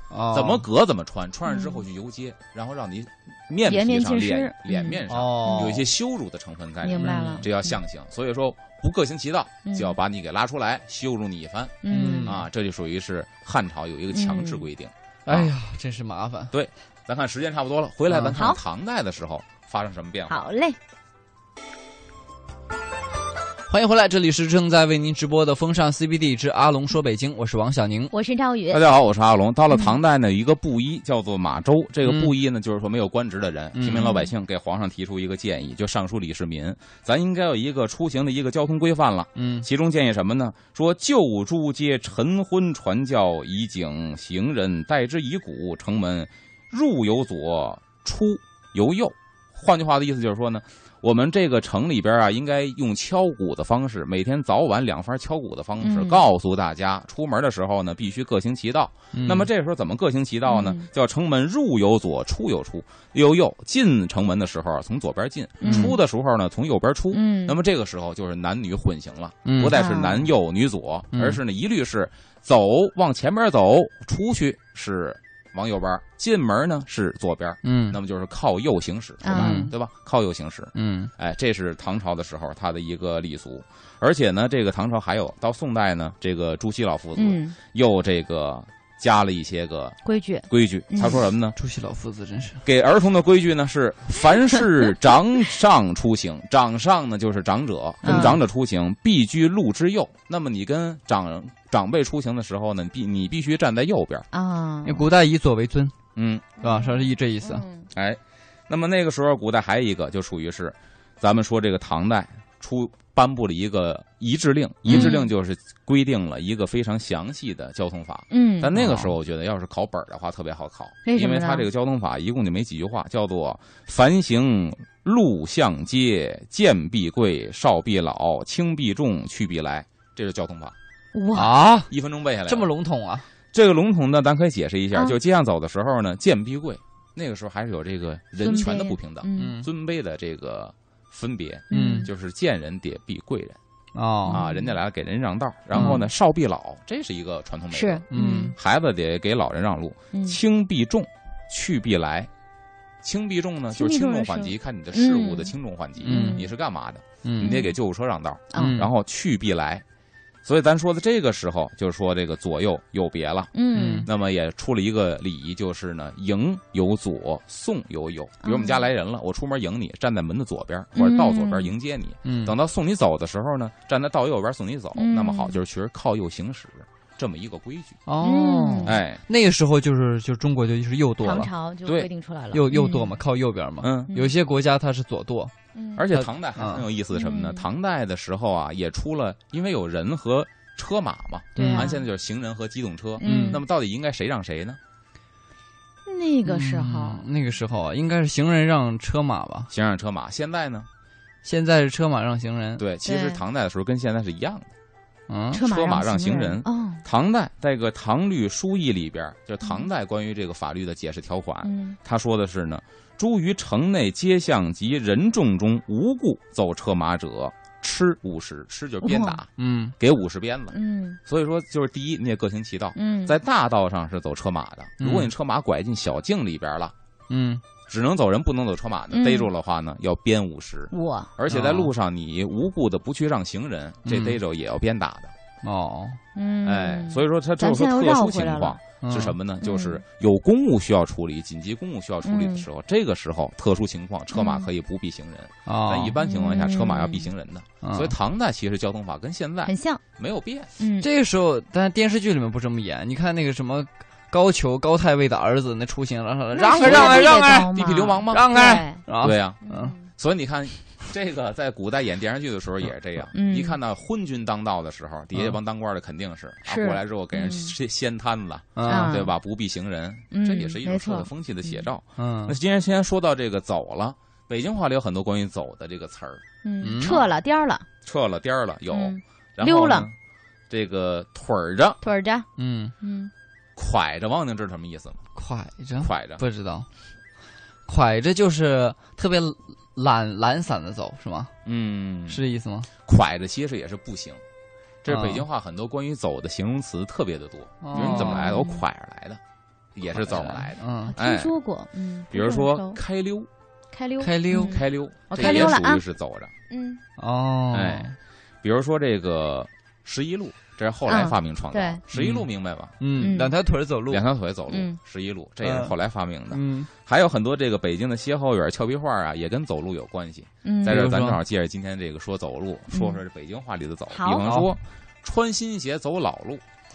哦怎么革怎么穿，穿上之后去游街，然后让你面颜嗯皮面上、尽脸失脸嗯面上哦，有一些羞辱的成分在里明面，白了，嗯这叫象形。所以说不各行其道，嗯就要把你给拉出来，羞辱你一番嗯嗯啊！这就属于是汉朝有一个强制规定。哎呀，真是麻烦。咱看时间差不多了，回来咱嗯看好唐代的时候发生什么变嗯化。好嘞，欢迎回来，这里是正在为您直播的风尚 CBD 之阿龙说北京，我是王小宁。我是赵宇大，家好，我是阿龙。到了嗯唐代呢，有一个布衣叫做马周，这个嗯布衣呢，就是说没有官职的人，嗯平民老百姓给皇上提出一个建议，就上书李世民，咱应该有一个出行的一个交通规范了。嗯其中建议什么呢？说旧诸街晨昏传教，以警行人，代之以鼓。城门入有左，出有右，换句话的意思就是说呢，我们这个城里边啊，应该用敲鼓的方式，每天早晚两番敲鼓的方式，嗯告诉大家，出门的时候呢，必须各行其道。嗯那么这时候怎么各行其道呢？嗯叫城门入有左，出有出，有右。进城门的时候啊从左边进，嗯出的时候呢从右边出。嗯，那么这个时候就是男女混行了，嗯不再是啊男右女左，嗯而是呢一律是走往前边走，出去是往右边，进门呢是左边。嗯那么就是靠右行驶，对啊吧？嗯对吧？靠右行驶，嗯哎，这是唐朝的时候他的一个礼俗。而且呢，这个唐朝还有到宋代呢，这个朱熹老夫子嗯，又这个加了一些个规矩，规矩嗯。他说什么呢？朱熹老夫子真是给儿童的规矩呢是，凡是长上出行，长上呢就是长者，跟嗯长者出行必居路之右。那么你跟长长辈出行的时候呢，你必你必须站在右边。啊因为，古代以左为尊，嗯，是吧？啊它是一这意思。啊嗯哎，那么那个时候古代还有一个就属于是，咱们说这个唐代出颁布了一个遗制令，遗制令就是规定了一个非常详细的交通法。嗯，但那个时候，我觉得要是考本儿的话，特别好考，为什因么呢为它这个交通法一共就没几句话，叫做“凡行路向街，贱必贵，少必老，轻必重，去必来”，这是交通法，哇，啊，一分钟背下来了。这么笼统啊？这个笼统呢，咱可以解释一下，啊就街上走的时候呢，贱必贵，那个时候还是有这个人权的不平等、嗯嗯尊卑的这个分别，嗯就是贱人得避贵人哦，啊，嗯人家来了给人让道，然后呢，少必老，这是一个传统美德，是，嗯孩子得给老人让路，嗯轻必重，去必来。轻必重呢，轻就必是重轻重缓急，看你的事物的轻重缓急。嗯你是干嘛的？嗯你得给救护车让道，嗯然后去必来。所以咱说的这个时候，就是说这个左右有别了。嗯嗯那么也出了一个礼仪，就是呢，迎有左，送有右。比如我们家来人了，我出门迎你，站在门的左边或者到左边嗯迎接你。嗯，等到送你走的时候呢，站在道右边送你走。嗯那么好，就是其实靠右行驶这么一个规矩。哦嗯，哎，那个时候就是就中国就是右舵唐了，朝就对规定出来了，右右舵嗯嘛，，靠右边嘛。嗯，有些国家它是左舵，嗯而且它唐代还嗯很有意思的什么呢？嗯唐代的时候啊，也出了，因为有人和车马嘛，对啊按现在就是行人和机动车。嗯那么到底应该谁让谁呢？那个时候嗯，那个时候啊，应该是行人让车马吧？行让车马。现在呢？现在是车马让行人，对，其实嗯对唐代的时候跟现在是一样的。嗯，车车马让让行人人，啊哦，唐代在个《唐律疏议》里边，就是唐代关于这个法律的解释条款，嗯他说的是呢：诸于城内街巷及人众中无故奏车马者，吃五十，吃就是鞭哦打，嗯给五十鞭子。嗯所以说，就是第一，你得各行其道。嗯，在大道上是走车马的，嗯如果你车马拐进小径里边了，嗯只能走人不能走车马的，嗯逮住的话呢要鞭五十，我而哦且在路上你无故的不去让行人，嗯这逮着也要鞭打的。哦，嗯哎，所以说它这咱是现在又特绕殊回情来况了嗯是什么呢？嗯就是有公务需要处理、紧急公务需要处理的时候，这个时候特殊情况车马可以不避行人，啊？但一般情况下嗯车马要避行人的。嗯所以唐代其实交通法跟现在很像，没有变。嗯，这个时候，但电视剧里面不这么演。你看那个什么高俅高太尉的儿子那出行，然后让开让开让开，地痞流氓吗？让开，啊！对呀、嗯嗯所以你看，这个在古代演电视剧的时候也是这样。嗯一看到昏君当道的时候，底下这帮当官的肯定是啊，是过来之后给人嗯啊掀掀摊子，嗯对吧？不避行人，嗯这也是一种没社错会风气的写照。那嗯今天先说到这个走了，北京话里有很多关于走的这个词儿，嗯嗯，撤了颠儿了，撤了颠儿了有，嗯然后呢溜了，这个腿儿着、腿儿着，嗯，嗯拐着，汪宁知道什么意思吗？蒯啊着拐着，不知道，蒯着就是特别懒懒散的走是吗？嗯，是这意思吗？拐着，其实也是步行。这是北啊京话很多关于走的形容词特别的多。比比如你怎么来的？哦我拐着来的，也是走着来的。嗯，听说过，嗯，哎比如不说用收开溜，开溜，开溜嗯开溜，哦这开溜也了属啊于是走着。嗯，哦，哎，比如说这个十一路，这是后来嗯发明创造的对。十一路明白吧？嗯，嗯两条腿儿走路两，条腿走路嗯，十一路，这也是后来发明的。嗯，还有很多这个北京的歇后语儿、俏皮话啊，也跟走路有关系。嗯，在比这儿，如咱说正好借着今天这个说走路，说说这北京话里的走。比好嗯方说，穿新鞋走老路，